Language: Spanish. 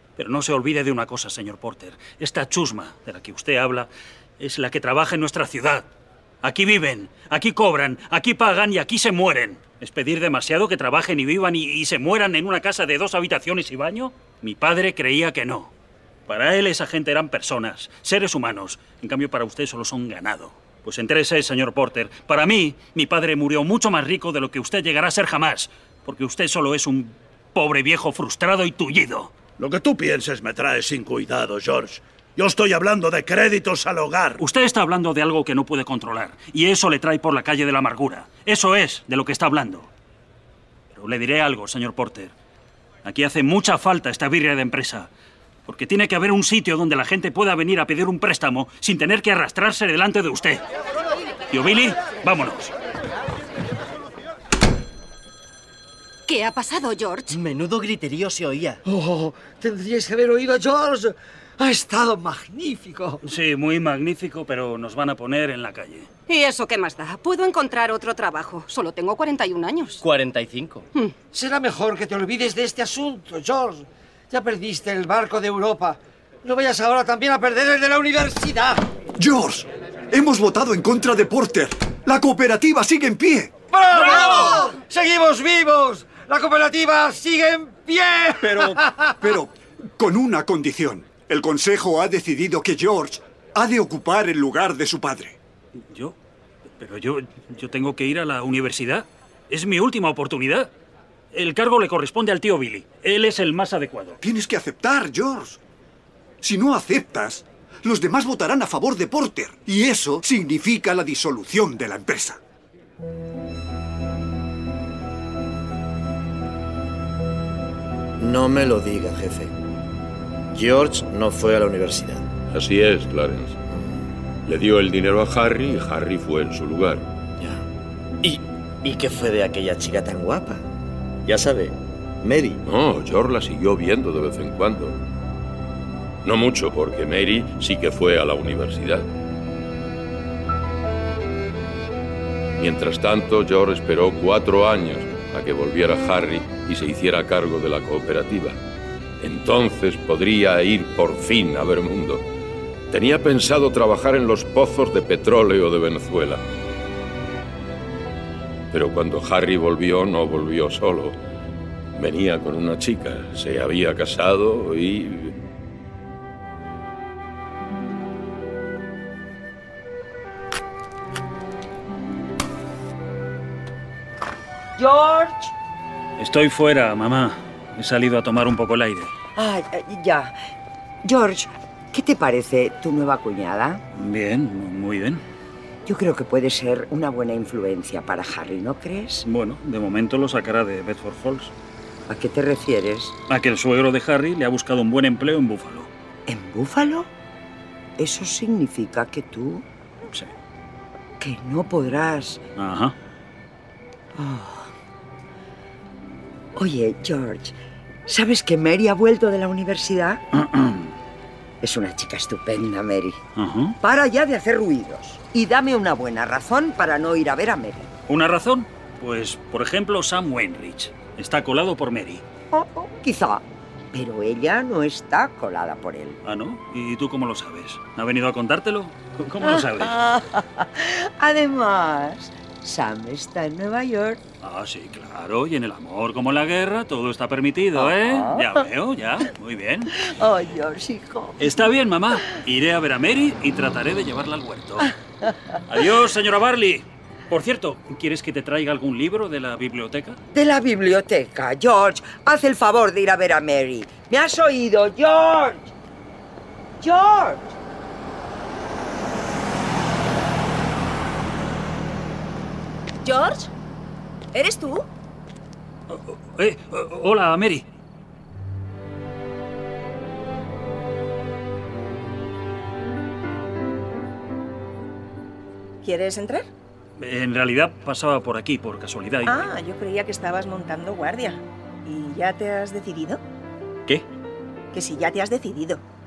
Pero no se olvide de una cosa, señor Porter. Esta chusma de la que usted habla es la que trabaja en nuestra ciudad. Aquí viven, aquí cobran, aquí pagan y aquí se mueren. ¿Es pedir demasiado que trabajen y vivan y, y se mueran en una casa de dos habitaciones y baño? Mi padre creía que no. Para él esa gente eran personas, seres humanos. En cambio, para usted solo son ganado. Pues entérese, señor Porter. Para mí, mi padre murió mucho más rico de lo que usted llegará a ser jamás. Porque usted solo es un pobre viejo frustrado y tullido. Lo que tú pienses me trae sin cuidado, George. Yo estoy hablando de créditos al hogar. Usted está hablando de algo que no puede controlar. Y eso le trae por la calle de la amargura. Eso es de lo que está hablando. Pero le diré algo, señor Porter. Aquí hace mucha falta esta birria de empresa. Porque tiene que haber un sitio donde la gente pueda venir a pedir un préstamo sin tener que arrastrarse delante de usted. Tío Billy, vámonos. ¿Qué ha pasado, George? Menudo griterío se oía. Oh, tendríais que haber oído a George. Ha estado magnífico. Sí, muy magnífico, pero nos van a poner en la calle. ¿Y eso qué más da? Puedo encontrar otro trabajo. Solo tengo 41 años. 45. Será mejor que te olvides de este asunto, George. Ya perdiste el barco de Europa. No vayas ahora también a perder el de la universidad. George, hemos votado en contra de Porter. La cooperativa sigue en pie. ¡Bravo! ¡Seguimos vivos! ¡La cooperativa sigue en pie! Pero, pero, con una condición. El Consejo ha decidido que George ha de ocupar el lugar de su padre. ¿Yo? Pero yo, yo tengo que ir a la universidad. Es mi última oportunidad. El cargo le corresponde al tío Billy. Él es el más adecuado. Tienes que aceptar, George. Si no aceptas, los demás votarán a favor de Porter. Y eso significa la disolución de la empresa. No me lo diga, jefe. George no fue a la universidad. Así es, Clarence. Le dio el dinero a Harry y Harry fue en su lugar. ¿Y, ¿Y qué fue de aquella chica tan guapa? Ya sabe, Mary. No, George la siguió viendo de vez en cuando. No mucho, porque Mary sí que fue a la universidad. Mientras tanto, George esperó cuatro años a que volviera Harry y se hiciera cargo de la cooperativa. Entonces podría ir por fin a ver mundo. Tenía pensado trabajar en los pozos de petróleo de Venezuela. Pero cuando Harry volvió, no volvió solo. Venía con una chica, se había casado y... George. Estoy fuera, mamá. He salido a tomar un poco el aire. Ah, ya. George, ¿qué te parece tu nueva cuñada? Bien, muy bien. Yo creo que puede ser una buena influencia para Harry, ¿no crees? Bueno, de momento lo sacará de Bedford Falls. ¿A qué te refieres? A que el suegro de Harry le ha buscado un buen empleo en Búfalo. ¿En Búfalo? Eso significa que tú... Sí. Que no podrás... Ajá. Oh. Oye, George, ¿sabes que Mary ha vuelto de la universidad? Ah. es una chica estupenda, Mary. Ajá. Para ya de hacer ruidos y dame una buena razón para no ir a ver a Mary. ¿Una razón? Pues, por ejemplo, Sam Wenrich. Está colado por Mary. Oh, oh, quizá. Pero ella no está colada por él. Ah, ¿no? ¿Y tú cómo lo sabes? ¿Ha venido a contártelo? ¿Cómo lo sabes? Ah, Además, Sam está en Nueva York. Ah, sí, claro. Y en el amor como en la guerra, todo está permitido, ¿eh? Ajá. Ya veo, ya. Muy bien. Oh, George, hijo. Está bien, mamá. Iré a ver a Mary y trataré de llevarla al huerto. Adiós, señora Barley. Por cierto, ¿quieres que te traiga algún libro de la biblioteca? De la biblioteca, George. Haz el favor de ir a ver a Mary. ¿Me has oído, George? George. George, ¿eres tú? Eh, o- hola, Mary. ¿Quieres entrar? En realidad pasaba por aquí, por casualidad. y- Ah, yo creía que estabas montando guardia. ¿Y ya te has decidido? ¿Qué? Que si ya te has decidido.